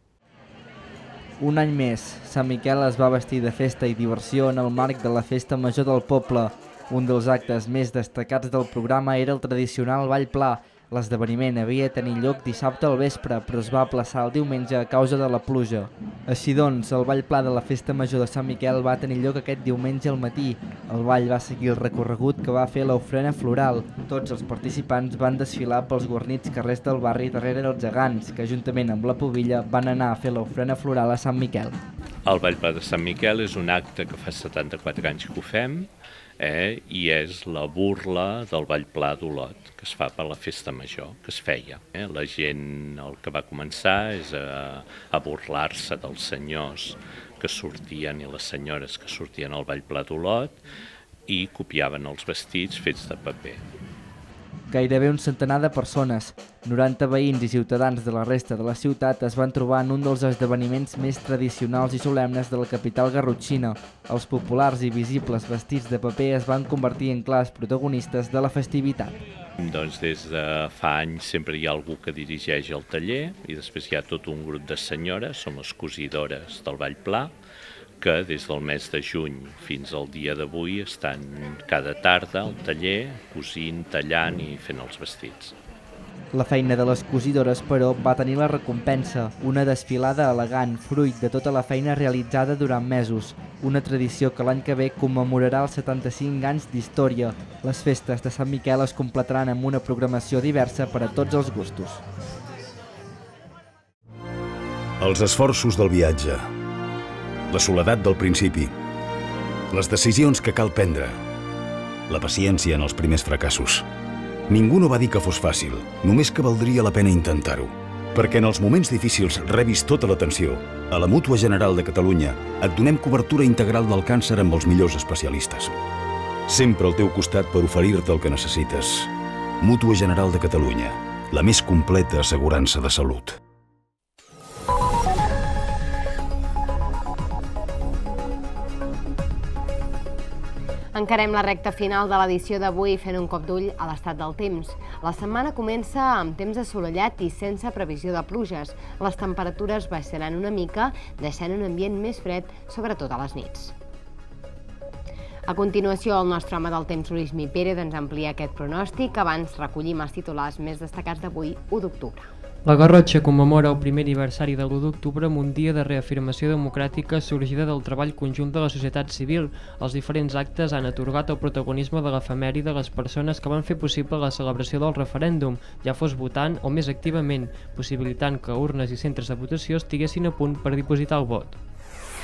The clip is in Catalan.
Un any més, Sant Miquel es va vestir de festa i diversió en el marc de la festa major del poble, Un dels actes més destacats del programa era el tradicional Ball Pla, L'esdeveniment havia de tenir lloc dissabte al vespre, però es va aplaçar el diumenge a causa de la pluja. Així doncs, el ball pla de la Festa Major de Sant Miquel va tenir lloc aquest diumenge al matí. El ball va seguir el recorregut que va fer l'ofrena floral. Tots els participants van desfilar pels guarnits carrers del barri darrere dels gegants, que juntament amb la Pobilla van anar a fer l'ofrena floral a Sant Miquel. El Ball Pla de Sant Miquel és un acte que fa 74 anys que ho fem, eh, i és la burla del Ball Pla d'Olot, que es fa per la festa major, que es feia. Eh? La gent el que va començar és a, a burlar-se dels senyors que sortien i les senyores que sortien al Ball Pla d'Olot i copiaven els vestits fets de paper gairebé un centenar de persones. 90 veïns i ciutadans de la resta de la ciutat es van trobar en un dels esdeveniments més tradicionals i solemnes de la capital garrotxina. Els populars i visibles vestits de paper es van convertir en clars protagonistes de la festivitat. Doncs des de fa anys sempre hi ha algú que dirigeix el taller i després hi ha tot un grup de senyores, som les cosidores del Vall Pla, que des del mes de juny fins al dia d'avui estan cada tarda al taller cosint, tallant i fent els vestits. La feina de les cosidores, però, va tenir la recompensa, una desfilada elegant, fruit de tota la feina realitzada durant mesos, una tradició que l'any que ve commemorarà els 75 anys d'història. Les festes de Sant Miquel es completaran amb una programació diversa per a tots els gustos. Els esforços del viatge, la soledat del principi, les decisions que cal prendre, la paciència en els primers fracassos. Ningú no va dir que fos fàcil, només que valdria la pena intentar-ho. Perquè en els moments difícils rebis tota l'atenció. A la Mútua General de Catalunya et donem cobertura integral del càncer amb els millors especialistes. Sempre al teu costat per oferir-te el que necessites. Mútua General de Catalunya, la més completa assegurança de salut. Encarem la recta final de l'edició d'avui fent un cop d'ull a l'estat del temps. La setmana comença amb temps assolellat i sense previsió de pluges. Les temperatures baixaran una mica, deixant un ambient més fred, sobretot a les nits. A continuació, el nostre home del temps, Lluís Mi Pérez, ens amplia aquest pronòstic. Abans recollim els titulars més destacats d'avui, 1 d'octubre. La Garrotxa commemora el primer aniversari de l'1 d'octubre amb un dia de reafirmació democràtica sorgida del treball conjunt de la societat civil. Els diferents actes han atorgat el protagonisme de l'efemèride a les persones que van fer possible la celebració del referèndum, ja fos votant o més activament, possibilitant que urnes i centres de votació estiguessin a punt per dipositar el vot.